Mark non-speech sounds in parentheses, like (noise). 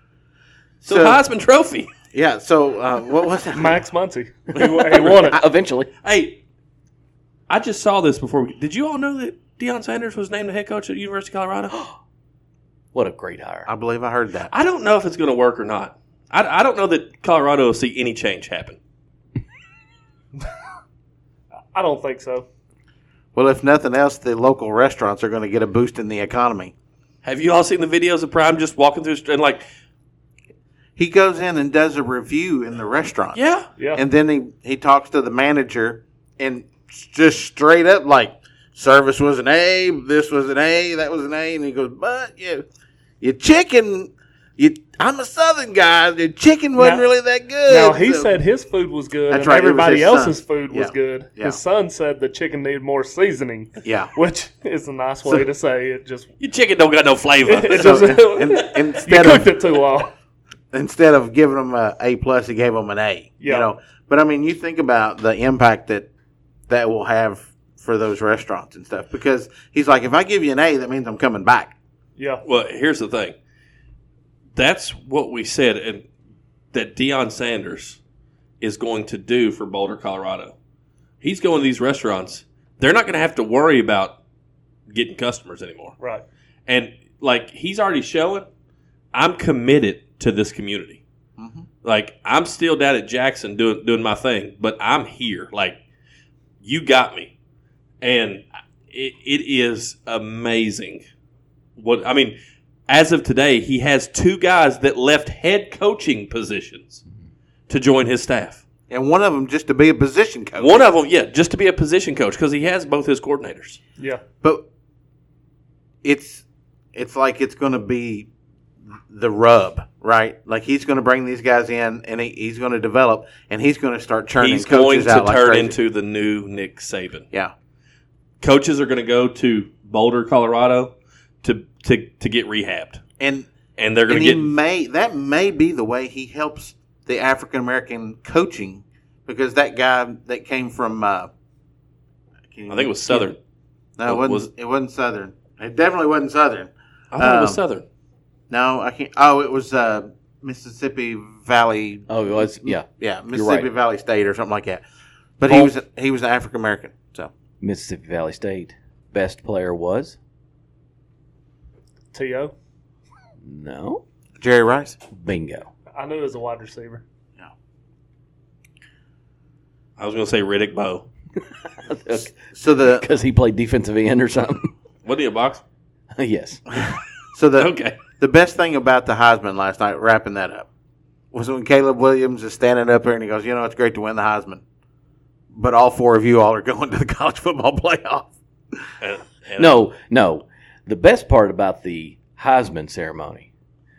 So, Heisman Trophy. yeah, so uh, what was that? Max Muncy. He, wa- he won it. Eventually, Hey, I just saw this before. We, did you all know that Deion Sanders was named the head coach at University of Colorado? (gasps) what a great hire. I believe I heard that. I don't know if it's going to work or not. I, I don't know that Colorado will see any change happen. I don't think so. Well, if nothing else, the local restaurants are going to get a boost in the economy. Have you all seen the videos of Prime just walking through and like, He goes in and does a review in the restaurant. yeah, Yeah. And then he, he talks to the manager and just straight up like, service was an A, this was an A, that was an A. And he goes, but you, your chicken You, I'm a Southern guy. The chicken wasn't Now- really that good. Now he so- said his food was good, That's and right, it was everybody his else's son. food was Yeah. good. Yeah. His son said the chicken needed more seasoning, (laughs) "Yeah." which is a nice way to say it. Just Your chicken don't got no (laughs) flavor. it So, just (laughs) in- in- you instead cooked of it too long. (laughs) instead of giving them a A plus, he gave them an A. Yeah. You know, but I mean, you think about the impact that that will have for those restaurants and stuff because he's like, if I give you an A, that means I'm coming back. Yeah, well, here's the thing. That's what we said, and that Deion Sanders is going to do for Boulder, Colorado. He's going to these restaurants. They're not going to have to worry about getting customers anymore. right. and like he's already showing i'm committed to this community Mhm. like i'm still down at jackson doing doing my thing but i'm here like you got me and it, it is amazing what i mean as of today he has two guys that left head coaching positions Mm-hmm. to join his staff And one of them just to be a position coach. one of them yeah just to be a position coach because he has both his coordinators Yeah, but it's it's like it's going to be the rub, right? Like he's going to bring these guys in, and he, he's going to develop, and he's going to start churning he's going coaches to out like turn crazy. into the new nick saban yeah, coaches are going to go to Boulder, Colorado, to to to get rehabbed, and and they're going and to he get may that may be the way he helps the African American coaching because that guy that came from uh, I can't I think it was even- Southern. No, it wasn't. was- it wasn't Southern. It definitely wasn't Southern. I thought it was Um, Southern. No, I can't. Oh, it was uh, Mississippi Valley Oh, it was Mm-hmm. yeah, Yeah, You're right. Mississippi Valley State or something like that. But he Oh. was he was an African American. So Mississippi Valley State. Best player was To no Jerry Rice. bingo. I knew it was a wide receiver. I was going to say Riddick Bowe. (laughs) So the Because he played defensive end or something. (laughs) Wasn't he a box? yes. so the (laughs) Okay. the best thing about the Heisman last night, wrapping that up, was when Caleb Williams is standing up there and he goes, "You know, it's great to win the Heisman, but all four of you all are (laughs) going to the college football playoff." And- and- No, no. The best part about the Heisman ceremony